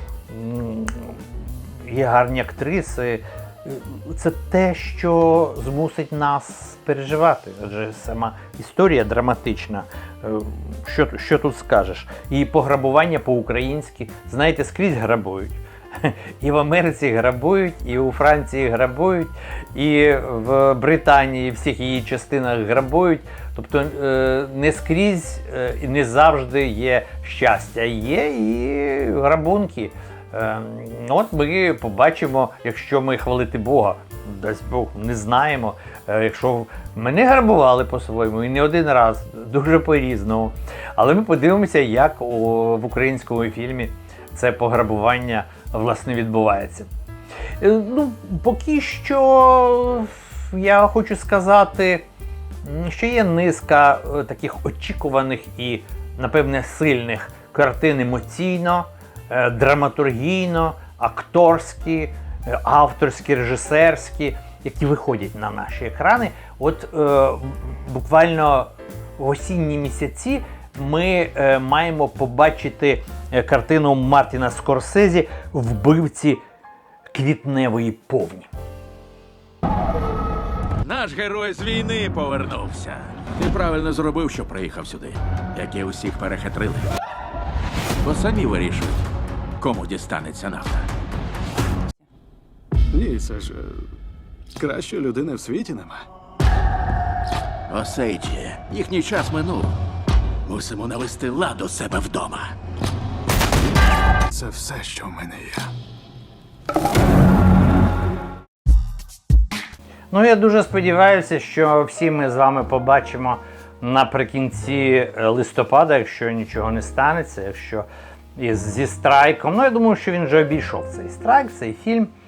є гарні актриси. Це те, що змусить нас переживати. Адже сама історія драматична. Що, що тут скажеш? І пограбування по-українськи. Знаєте, скрізь грабують. І в Америці грабують, і у Франції грабують, і в Британії, в всіх її частинах грабують. Тобто е, не скрізь е, і не завжди є щастя. Є і грабунки. Е, От ми побачимо, якщо ми хвалити Бога, дасть Бог, не знаємо. Е, Якщо мене грабували по-своєму і не один раз, дуже по-різному. Але ми подивимося, як в українському фільмі це пограбування власне відбувається. Е, Ну, поки що я хочу сказати, що є низка е, таких очікуваних і, напевне, сильних картин емоційно, е, драматургійно, акторські, авторські, режисерські, які виходять на наші екрани. От е, буквально в осінні місяці ми е, маємо побачити е, картину Мартіна Скорсезі Вбивці квітневої повні. Наш герой з війни повернувся. Ти правильно зробив, що приїхав сюди, як і усіх перехитрили. Бо самі вирішують, кому дістанеться нафта. Ні, це ж е, кращої людини в світі нема. Осейджі, їхній час минув. Мусимо навести лад у себе вдома. Це все, що в мене є. Ну, я дуже сподіваюся, що всі ми з вами побачимо наприкінці е, листопада, якщо нічого не станеться, якщо із, зі страйком. Ну, я думаю, що він вже обійшов цей страйк, цей фільм.